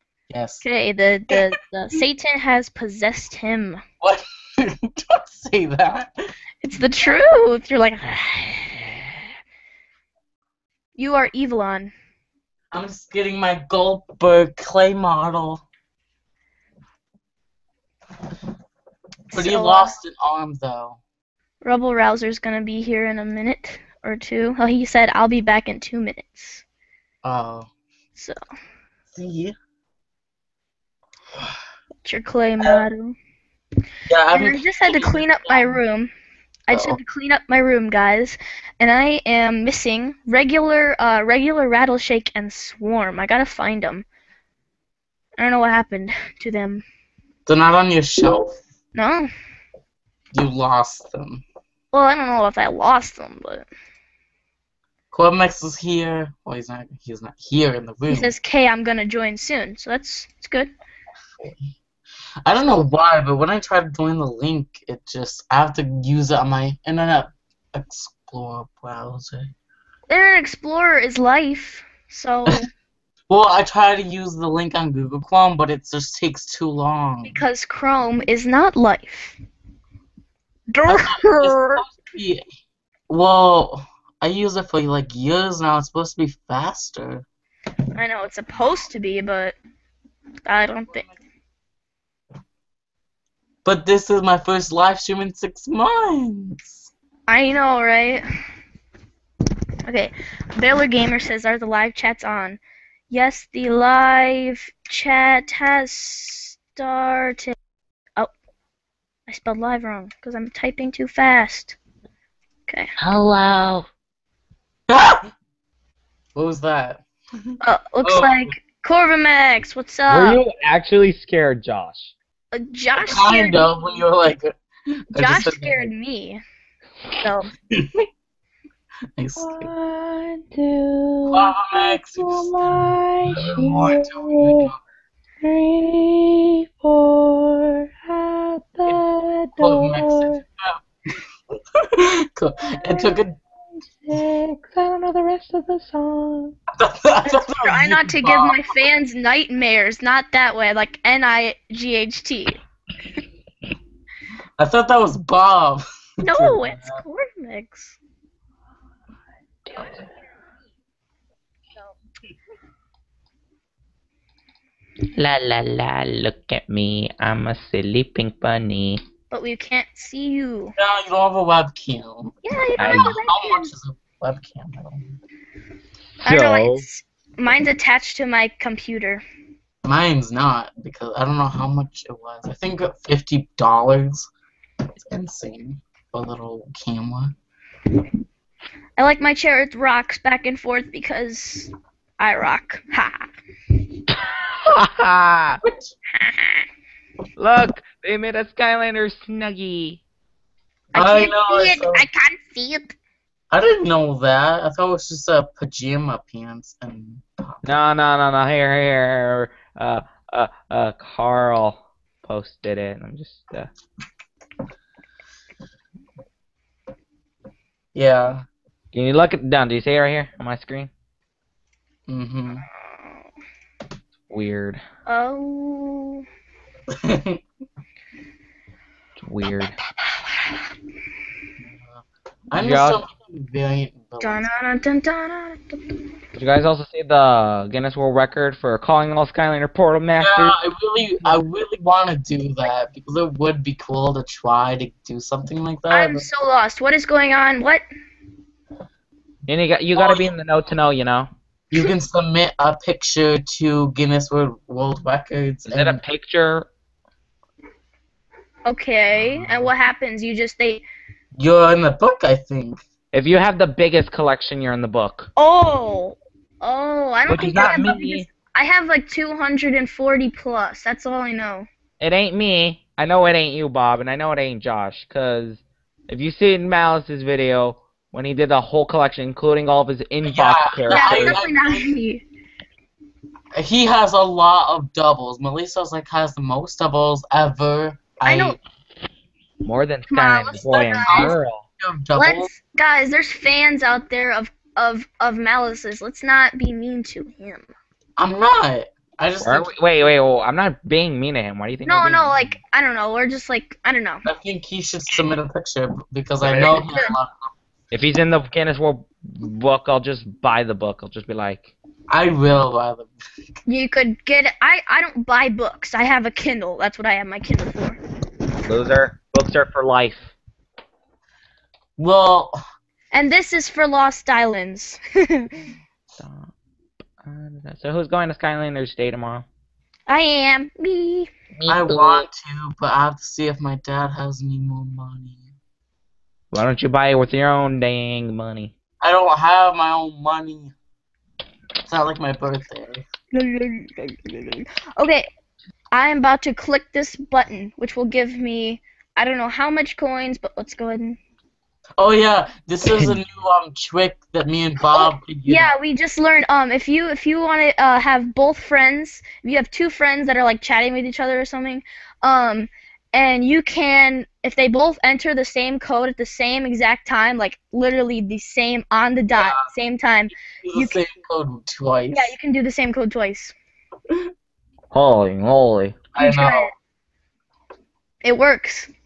Yes. Okay, the the, the Satan has possessed him. What? Don't say that. It's the truth. You're like, you are Evelyn. I'm just getting my Goldberg clay model. But he So, uh, lost an arm though. Rebel Rouser's gonna be here in a minute or two. Oh, he said I'll be back in two minutes. Oh. So, See? it's your clay model. Yeah, I And I just had to clean up my room. I just had to clean up my room, guys, and I am missing regular, uh, regular Rattleshake and Swarm. I gotta find them. I don't know what happened to them. They're not on your shelf. No. You lost them. Well, I don't know if I lost them, but Cormax is here. Well, he's not. He's not here in the room. he says, "Kay, I'm gonna join soon." So that's it's good. I don't know why, but when I try to join the link, it just I have to use it on my Internet Explorer browser. Internet Explorer is life, so Well, I try to use the link on Google Chrome, but it just takes too long. because Chrome is not life. Well, I use it for like years now. It's supposed to be faster. I know it's supposed to be, but I don't think. But this is my first live stream in six months. I know, right? Okay, Baylor Gamer says, "Are the live chats on?" Yes, the live chat has started. I spelled live wrong because I'm typing too fast. Okay. Hello. what was that? Oh, looks Oh. like Corvamex. What's up? Were up? you actually scared, Josh? Uh, Josh scared Kind of when you were like. Josh just- scared me. So I scared- One, two, Cormax, for my One, two, three, four, out the Cormax. door, Cool. It took a. six. I don't know the rest of the song. try not to give my fans nightmares. Not that way, like N I G H T. I thought that was Bob. No, it's Corvix. La la la, look at me. I'm a silly pink bunny. But we can't see you. No, you don't have a webcam. Yeah, you I don't have a webcam. How webcam. much is a webcam? though? I don't know. It's, mine's attached to my computer. Mine's not because I don't know how much it was. I think fifty dollars. It's insane for a little camera. I like my chair. It rocks back and forth because I rock. Ha ha. look, they made a Skylander Snuggie. I I can't know, I see it. saw- I can't see it. I didn't know that. I thought it was just a pajama pants and. No, no, no, no. Here, here. Uh, uh, uh. Carl posted it. I'm just. Uh, Yeah. can you look it down? Do you see it right here on my screen? Mhm. Weird. Oh. It's weird. I know Yeah. some variant. Did you guys also see the Guinness World Record for calling all Skylander Portal Masters? Yeah, I really, I really want to do that because it would be cool to try to do something like that. I'm so lost. What is going on? What? And you got you got to oh, be in the know to know, you know. You can submit a picture to Guinness World World Records. Is it a picture? Okay. And what happens? You just they. You're in the book, I think. If you have the biggest collection, you're in the book. Oh. Oh, I don't Which is think I not have the me. biggest- I have like 240 plus. That's all I know. It ain't me. I know it ain't you, Bob, and I know it ain't Josh. Cause if you see in Malice's video when he did the whole collection, including all of his inbox Yeah. Yeah, characters, it's definitely not me. He has a lot of doubles. Melissa's like has the most doubles ever. I know- more than Come on, boy and girl. You have double. Let's guys, there's fans out there of of of Malice's. Let's not be mean to him. I'm not. I just think, we- wait, wait, well, I'm not being mean to him. Why do you think? No, no, mean? like I don't know. We're just like I don't know. I think he should submit a picture because I know he has a lot. If he's in the Guinness World Book, I'll just buy the book. I'll just be like, I will buy them. You could get. I I don't buy books. I have a Kindle. That's what I have my Kindle for. Loser. Books are for life. Well, And this is for Lost Islands. So who's going to Skylanders Day tomorrow? I am me. I want to, but I have to see if my dad has any more money. Why don't you buy it with your own dang money? I don't have my own money. It's not like my birthday. Okay, I am about to click this button, which will give me I don't know how much coins, but let's go ahead and Oh yeah, this is a new um trick that me and Bob could use. yeah, we just learned um if you if you want to uh, have both friends, if you have two friends that are like chatting with each other or something, um and you can if they both enter the same code at the same exact time, like literally the same on the dot, same time, Use the you same code twice. yeah, you can do the same code twice. Holy moly. I know. it. It works.